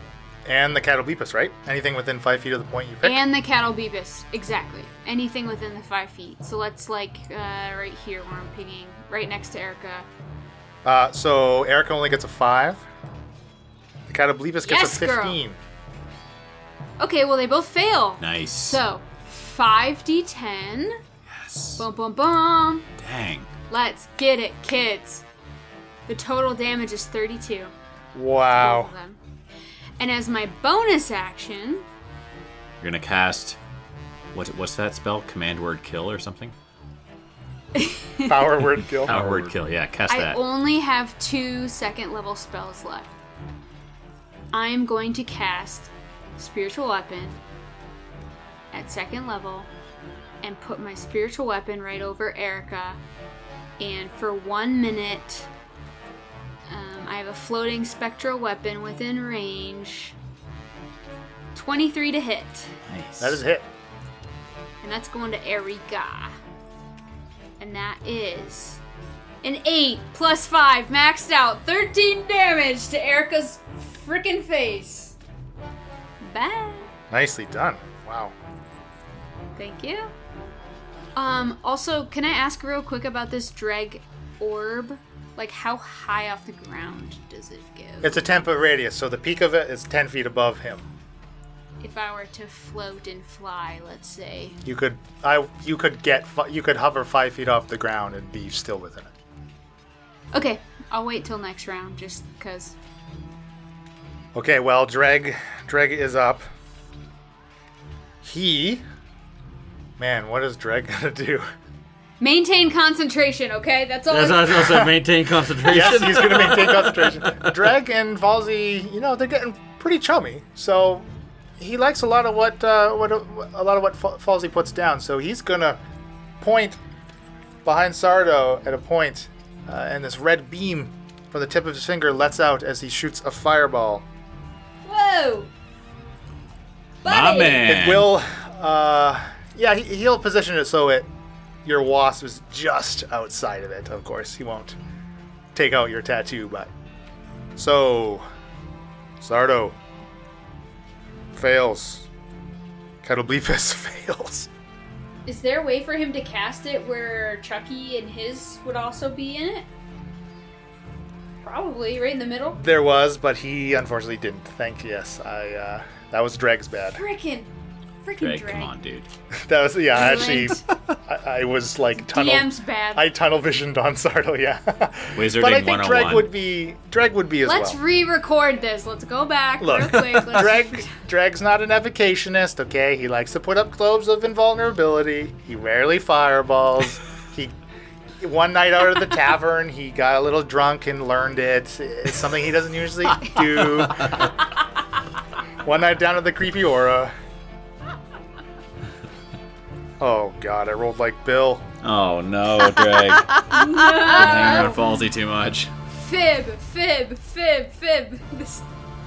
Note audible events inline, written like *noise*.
and the Catalbeepus, right? Anything within five feet of the point you pick. And the cattle beebus, exactly. Anything within the five feet. So let's like uh, right here where I'm pinging, right next to Erica. uh, so Erica only gets a five. The Catalbeepus gets Yes, a girl. fifteen. Okay, well they both fail. Nice. So five d10. Yes. Bum bum bum. Dang. Let's get it, kids. The total damage is 32. Wow. Of them. And as my bonus action, You're gonna cast. What, what's that spell? Command word kill or something? Power word kill. Power word kill. Yeah, cast I that. only have two second level spells left. I am going to cast Spiritual Weapon at second level and put my Spiritual Weapon right over Erica. And for one minute, um, I have a floating spectral weapon within range. 23 to hit. nice. That is a hit. And that's going to Erica. And that is an 8 plus 5 maxed out. 13 damage to Erica's freaking face. Bye. Nicely done. Wow. Thank you. Um, also, can I ask real quick about this dreg orb? Like, how high off the ground does it go? It's a ten foot radius, so the peak of it is ten feet above him. If I were to float and fly, let's say. You could I you could get fi- you could hover five feet off the ground and be still within it. Okay, I'll wait till next round just because. Okay, well, Dreg, Dreg is up. He, man, what is Dreg gonna do? Maintain concentration, okay? That's all. As I- I also maintain concentration. Yes, he's gonna maintain concentration. Dreg and Valsy, you know, they're getting pretty chummy. So he likes a lot of what uh, what a lot of what Fa- Falsey puts down. So he's gonna point behind Sardo at a point, uh, and this red beam from the tip of his finger lets out as he shoots a fireball. Whoa! My It man. will. Uh, yeah, he, he'll position it so it your wasp is just outside of it. Of course, he won't take out your tattoo, but so Sardo fails. Kettlebeepus *laughs* fails. Is there a way for him to cast it where Chucky and his would also be in it? Probably, right in the middle. There was, but he unfortunately didn't. Thank yes, I. Uh, that was Dreg's bad. *laughs* Frickin', frickin' Drag, drag. come on, dude. That was yeah. Actually, Excellent. I, I was like tunnel. DM's bad. I tunnel visioned on Sardo. Yeah. Wizarding but I think 101. Dreg would be Dreg would be as Let's well. re-record this. Let's go back real Look, quick. Let's Dreg, Dreg's not an evocationist, okay? *laughs* He likes to put up globes of invulnerability. He rarely fireballs. he one night out of the tavern, he got a little drunk and learned it. It's something he doesn't usually *laughs* do. one night down at the creepy aura. Oh god, I rolled like Bill. Oh no, Greg. *laughs* I've been hanging on Falsey too much. Fib, fib, fib, fib. This,